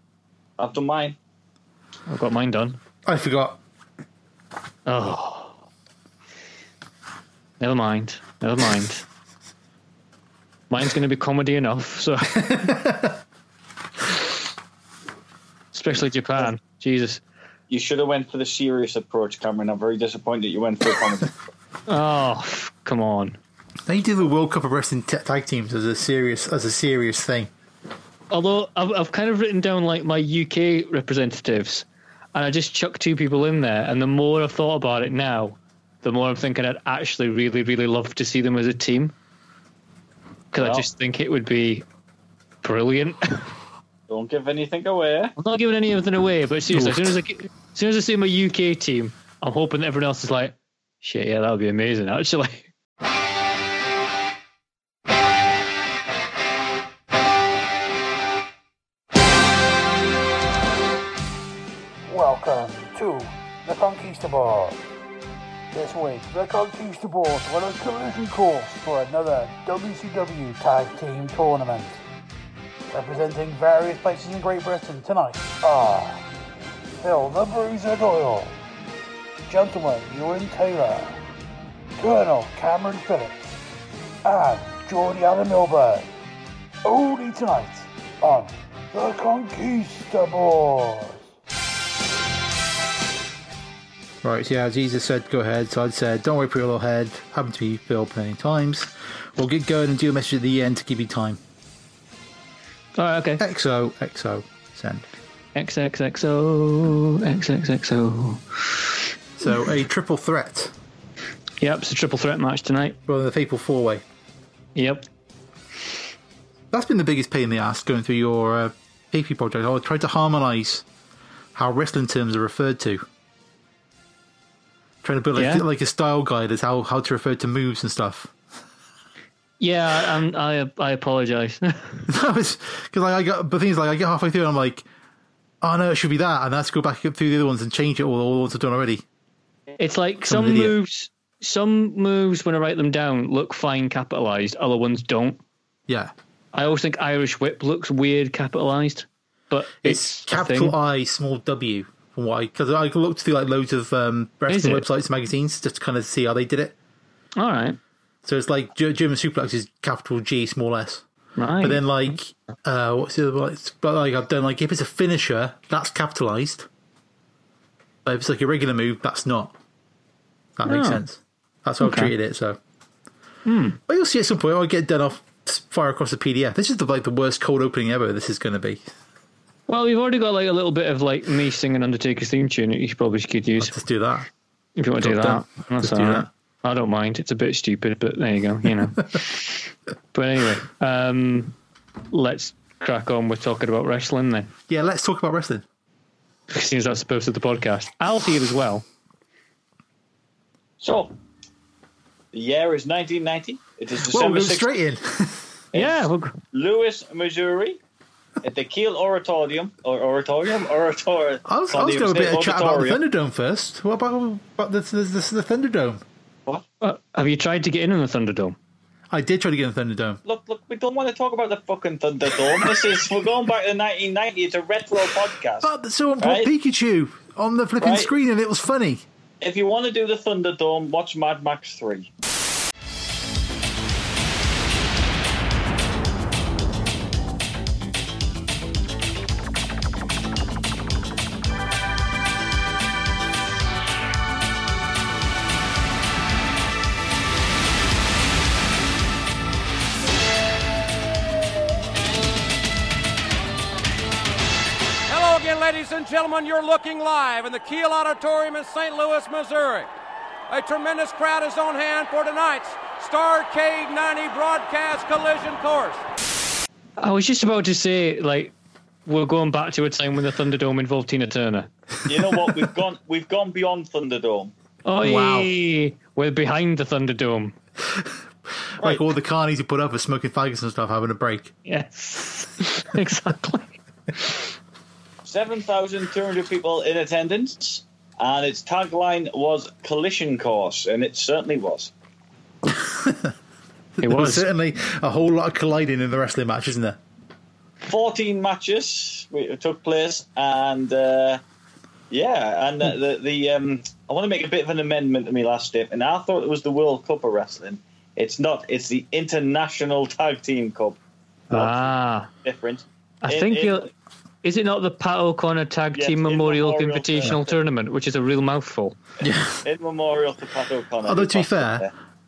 I've done mine. I've got mine done. I forgot. Oh, never mind. Never mind. Mine's going to be comedy enough. So, especially Japan. Jesus. You should have went for the serious approach, Cameron. I'm very disappointed you went for a comedy. Oh, f- come on. They do the World Cup of Wrestling t- tag teams as a serious as a serious thing. Although I've, I've kind of written down like my UK representatives, and I just chucked two people in there. And the more I've thought about it now, the more I'm thinking I'd actually really, really love to see them as a team because I Well. just think it would be brilliant. Don't give anything away. I'm not giving any of them away, but seriously, as soon as I get, as soon as I see my UK team, I'm hoping that everyone else is like, shit, yeah, that would be amazing. Actually, Welcome to The Conquistadors. This week, The Conquistadors run a collision course for another WCW Tag Team Tournament. Representing various places in Great Britain tonight are Phil the Bruiser Doyle, Gentleman Ewan Taylor, Colonel Cameron Phillips, and Geordie Allen Milburn. Only tonight on The Conquistadors. Right, yeah, Jesus said go ahead, so I said don't worry for your little head. Happened to be filled many times. We'll get going and do a message at the end to give you time. all right, okay. XO, XO, send. XXXO, XXXO. So a triple threat. Yep, it's a triple threat match tonight. Well, the people four way. Yep. That's been the biggest pain in the ass going through your uh, PP project. I tried to harmonise how wrestling terms are referred to. Trying to build like, Yeah. like a style guide as how, how to refer to moves and stuff. Yeah, um, I I apologize. That was because like, I got, but things like I get halfway through and I'm like, oh no, it should be that, and I have to go back through the other ones and change it all. All the ones I've done already. it's like Some some idiot. moves, some moves when I write them down look fine capitalized, other ones don't. Yeah, I always think Irish Whip looks weird capitalized, but it's, it's, a capital thing. I, small W. From what I because I looked through like loads of um, wrestling it? websites, and magazines, just to kind of see how they did it. All right, So it's like Ge- German suplex is capital G, small S. right. But then like, uh, what's the other one? It's- But like I've done like if it's a finisher, that's capitalized. But if it's like a regular move, that's not. That makes Oh. sense. That's how Okay. Hmm. I've treated it. So, but you'll see at some point I'll get done off fire across the PDF. This is the like the worst cold opening ever. This is going to be. well, we've already got like a little bit of like me singing Undertaker's theme tune. that You probably could use Let's do that. if you want to do Got that. that. That's Let's all do right. that. I don't mind. It's a bit stupid, but there you go. You know. but anyway, um, let's crack on. We're talking about wrestling then. Yeah, let's talk about wrestling. Seems that's supposed to the podcast. Al's here as well. So, the year is 1990. It is Well, we're December going 6th. straight in. Yeah, well, Lewis, Missouri, at the Kiel Oratorium or Oratorium Oratorium. I was, I was going to a bit of chat about the Thunderdome first. What about, about this, this, this is the Thunderdome? Uh, have you tried to get in on the Thunderdome? I did try to get in the Thunderdome. Look, look, we don't want to talk about the fucking Thunderdome. this is we're going back to 1990. It's a retro podcast. But someone Right. put Pikachu on the flipping Right. screen, and it was funny. if you want to do the Thunderdome, watch Mad Max 3. Hello again, ladies and gentlemen. You're looking live in the Kiel Auditorium in St. Louis, Missouri. A tremendous crowd is on hand for tonight's Starcade 90 broadcast collision course. I was just about to say, like, we're going back to a time when the Thunderdome involved Tina Turner. You know what? We've gone we've gone beyond Thunderdome. Oh, Wow. We're behind the Thunderdome. Like all the carnies who put up are smoking fagots and stuff, having a break. Yes, exactly. 7,200 people in attendance, and its tagline was Collision Course, and it certainly was. It was. certainly a whole lot of colliding in the wrestling match, isn't there? 14 matches wi- took place, and uh, yeah, and the, the, the um, I want to make a bit of an amendment to my last statement. I thought it was the World Cup of Wrestling. It's not. It's the International Tag Team Cup. Ah, Different. I It- think it- you'll. Is it not the Pat O'Connor Tag Yes, Team in Memorial Memorial Invitational Tournament. Tournament, which is a real mouthful. in memorial to Pat O'Connor. uh, Although, to be Who passed fair,